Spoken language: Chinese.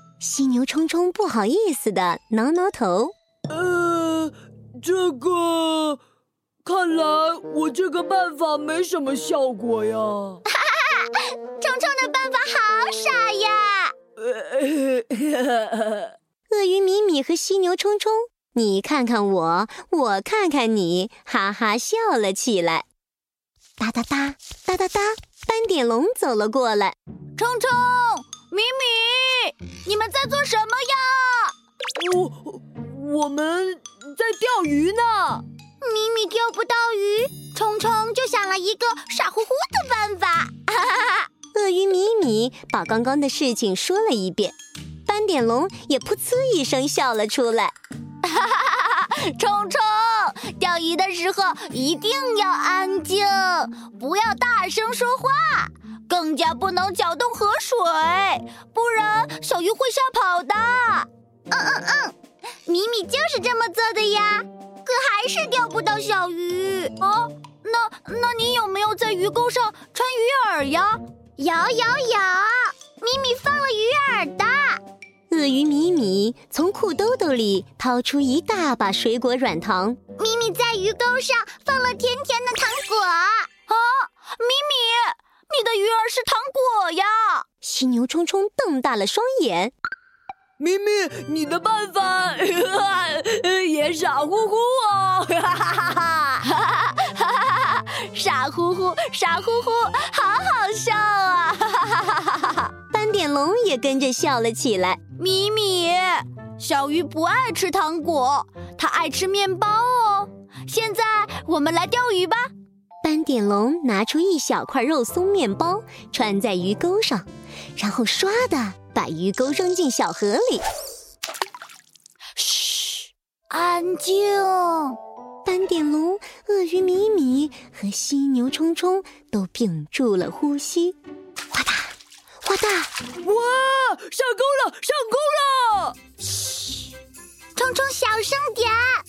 犀牛冲冲不好意思的挠挠头，呃，这个，看来我这个办法没什么效果呀。 冲冲的办法好傻呀！呃鳄鱼米米和犀牛冲冲，你看看我，我看看你，哈哈笑了起来。哒哒哒哒哒哒，斑点龙走了过来。冲冲、米米，你们在做什么呀？我我们在钓鱼呢。米米钓不到鱼，冲冲就想了一个傻乎乎的办法。 鳄鱼米米把刚刚的事情说了一遍，斑点龙也噗呲一声笑了 出来。冲冲，钓鱼的时候一定要安静，不要大声说话，更加不能搅动河水，不然小鱼会吓跑的。嗯嗯嗯，米米就是这么做的呀，可还是钓不到小鱼哦。那那你有没有在鱼钩上穿鱼饵呀？有有有，米米放了鱼饵的。鳄鱼米米从裤兜兜里掏出一大把水果软糖，米米在鱼钩上放了甜甜的糖果。啊，米米，你的鱼儿是糖果呀！犀牛冲冲瞪大了双眼。明明，你的办法 也傻乎乎哦。 傻乎乎，傻乎乎，好好笑啊！斑点龙也跟着笑了起来。米米，小鱼不爱吃糖果，它爱吃面包哦。现在我们来钓鱼吧。斑点龙拿出一小块肉松面包，穿在鱼钩上，然后唰的把鱼钩扔进小河里。嘘，安静。斑点龙、鳄鱼米米和犀牛冲冲都屏住了呼吸，哗嗒，哗嗒，哇，上钩了，上钩了！